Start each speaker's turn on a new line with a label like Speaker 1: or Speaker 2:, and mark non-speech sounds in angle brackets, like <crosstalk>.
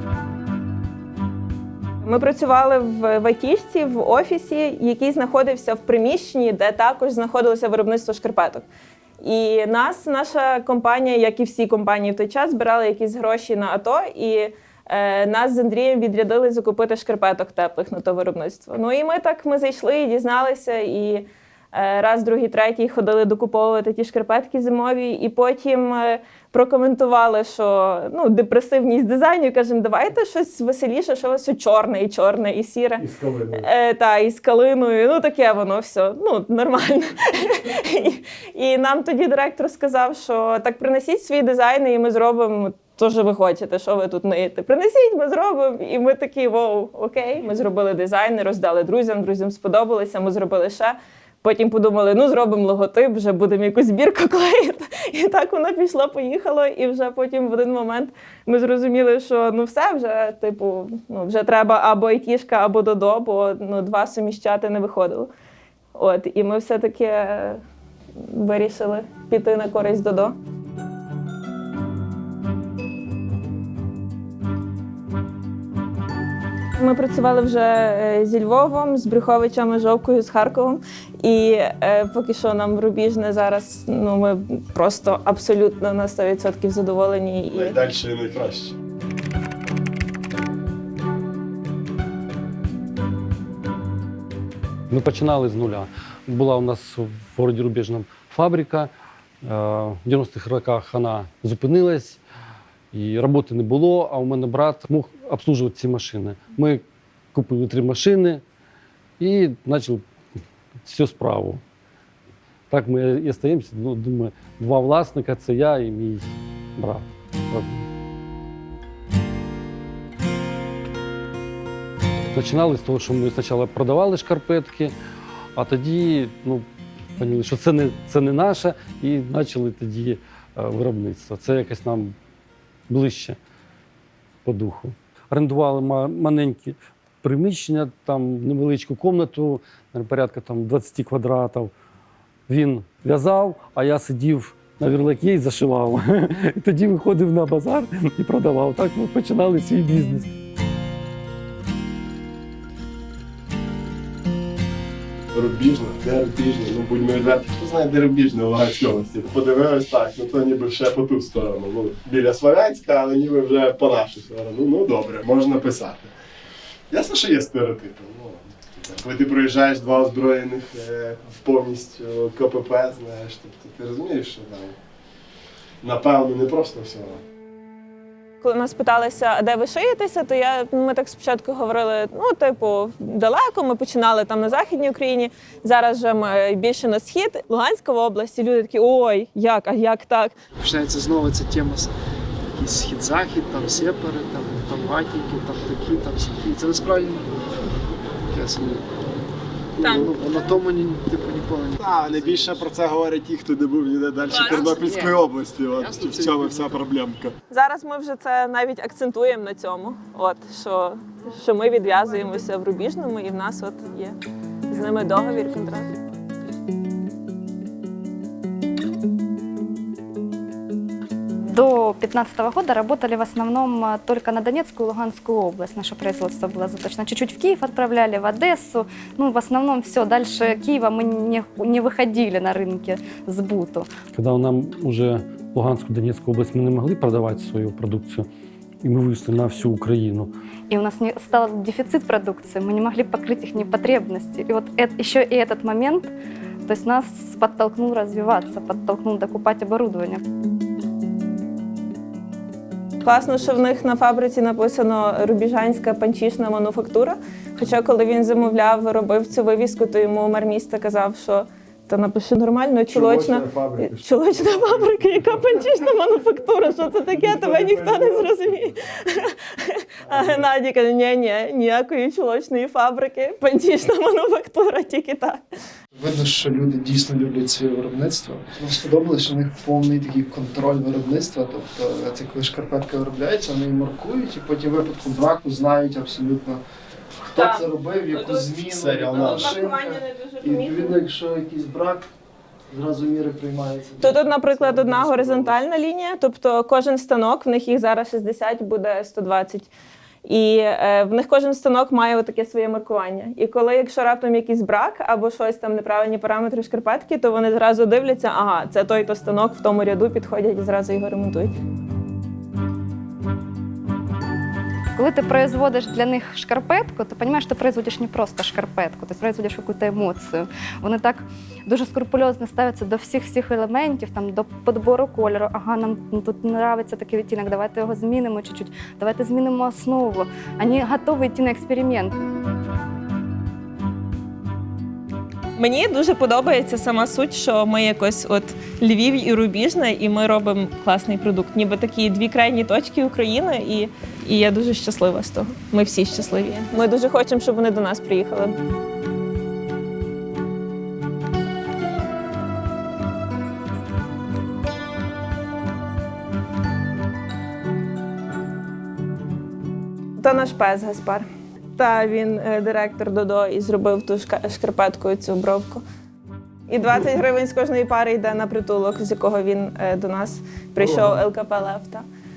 Speaker 1: Ми працювали в в айтішці в офісі, який знаходився в приміщенні, де також знаходилося виробництво шкарпеток. І нас, наша компанія, як і всі компанії в той час, збирали якісь гроші на АТО, і е, нас з Андрієм відрядили закупити шкарпеток теплих на то виробництво. Ну і ми так ми зайшли і дізналися, і раз, другий, третій ходили докуповувати ті шкарпетки зимові, і потім е, прокоментували, що ну, депресивність дизайну, кажемо, давайте щось веселіше, що все чорне і чорне, і сіре.
Speaker 2: І з калиною.
Speaker 1: Е, та, і з калиною, ну таке воно все, ну нормально. і, і нам тоді директор сказав, що так принесіть свій дизайн, і ми зробимо то, що ви хочете, що ви тут ниєте. Принесіть, ми зробимо. І ми такі, воу, окей. Ми зробили дизайн, роздали друзям, друзям сподобалося, ми зробили ще. Потім подумали, ну зробимо логотип, вже будемо якусь збірку <laughs> клеїти. І так воно пішло, поїхало. І вже потім в один момент ми зрозуміли, що ну все, вже типу, ну вже треба або айтішка, або додо, бо ну два суміщати не виходило. От, і ми все-таки е, вирішили піти на користь додо. Ми працювали вже е, зі Львовом, з Брюховичем, Жовкою, з Харковом. І е, поки що нам рубіжне зараз. Ну ми просто абсолютно на 100% задоволені. І...
Speaker 2: Найдальше і найкраще.
Speaker 3: Ми починали з нуля. Була у нас в городі Рубіжному фабрика. Е, В 90-х роках вона зупинилась, і роботи не було. А у мене брат мог обслужувати ці машини. Ми купили три машини і почали всю справу. Так ми і остаємося. Ну, думаю, два власника це я і мій брат. Починали з того, що ми спочатку продавали шкарпетки, а тоді ну, поняли, що це не, це не наше, і почали тоді е, виробництво. Це якось нам ближче по духу. Орендували маленькі приміщення, там невеличку кімнату, порядка там, 20 квадратів. Він в'язав, а я сидів на вірлакі і зашивав. <laughs> І тоді виходив на базар і продавав. Так ми починали свій бізнес.
Speaker 2: Рубіжна, де рубіжна, ну будьмо відверті, хто знає, де рубіжна в Луганській області. Подивилась так, ну то ніби ще по ту сторону. Ну, біля Слов'янська, але ніби вже по нашу сторону. Ну добре, можна писати. Ясно, що є стереотипи. Ну, коли ти проїжджаєш два озброєних е, повністю КПП, знаєш, тобто ти розумієш, що там напевно не просто все.
Speaker 1: Коли нас питалися, а де ви шиєтеся, то я ми так спочатку говорили: ну, типу, далеко. Ми починали там на західній Україні. Зараз же ми більше на схід, Луганська область. І люди такі, ой, як, а як так?
Speaker 4: Починається знову ця тема з якийсь схід-захід, там сепари, там, там ватніки, там такі, там сякі. Це насправді таке собі.
Speaker 1: Так.
Speaker 4: Ну, на тому ні, типу ніколи не
Speaker 2: Так, найбільше про це говорять ті, хто не був ніде далі. Тернопільської області. От
Speaker 4: Ясно,
Speaker 2: в
Speaker 4: це
Speaker 2: цьому вся проблемка.
Speaker 1: Зараз ми вже це навіть акцентуємо на цьому. От що, що ми відв'язуємося в Рубіжному, і в нас от є з ними договір, контракт.
Speaker 5: до 2015 -го года работали в основном э, только на Донецкую и Луганскую область. Наше производство было заточено. Чуть-чуть в Киев отправляли, в Одессу. Ну, в основном все. Дальше Киева мы не, не выходили на рынке сбуту.
Speaker 3: Когда нам уже Луганскую, Донецкую область мы не могли продавать свою продукцию, и мы вышли на всю Украину.
Speaker 5: И у нас не стал дефицит продукции, мы не могли покрыть их потребности. И вот это, еще и этот момент, то есть нас подтолкнул развиваться, подтолкнул докупать оборудование.
Speaker 1: Класно, що в них на фабриці написано Рубіжанська панчішна мануфактура. Хоча, коли він замовляв, робив цю вивіску, то йому мер міста казав, що та напиши нормально чолочна
Speaker 2: фабрика. <laughs>
Speaker 1: чолочна фабрика, яка панчішна мануфактура. Що це таке? Тебе ніхто не зрозуміє. А Геннадій каже: ні, ні, ніякої чолочної фабрики, панчішна мануфактура, тільки так.
Speaker 4: Видно, що люди дійсно люблять своє виробництво. Мені сподобалося, що в них повний такий контроль виробництва. Тобто, це коли шкарпетка виробляється, вони маркують, і потім випадку браку знають абсолютно, хто
Speaker 1: Так.
Speaker 4: це робив, яку
Speaker 1: Тут
Speaker 4: зміну,
Speaker 2: серіал
Speaker 4: яка машинка.
Speaker 1: Не дуже
Speaker 4: І відповідно, якщо якийсь брак, Зразу міри приймаються.
Speaker 1: То тут, наприклад, одна горизонтальна лінія, тобто кожен станок, в них їх зараз 60, буде 120. І е, в них кожен станок має таке своє маркування. І коли, якщо раптом якийсь брак або щось там неправильні параметри шкарпетки, то вони зразу дивляться, ага, це той то станок в тому ряду підходять і зразу його ремонтують.
Speaker 5: Коли ти производиш для них шкарпетку, ти розумієш, ти производиш не просто шкарпетку, ти производиш якусь емоцію. Вони так дуже скрупульозно ставляться до всіх всіх елементів, там до підбору кольору. Ага, нам тут подобається такий відтінок, давайте його змінимо чуть-чуть, давайте змінимо основу. Вони готові йти на експеримент.
Speaker 1: Мені дуже подобається сама суть, що ми якось от Львів і Рубіжне, і ми робимо класний продукт. Ніби такі дві крайні точки України, і, і я дуже щаслива з того. Ми всі щасливі. Ми дуже хочемо, щоб вони до нас приїхали. Та наш пес Гаспар. Та він е, директор Додо і зробив ту шкарпеткою цю бровку. І 20 гривень з кожної пари йде на притулок, з якого він е, до нас прийшов. ЛКП Левта.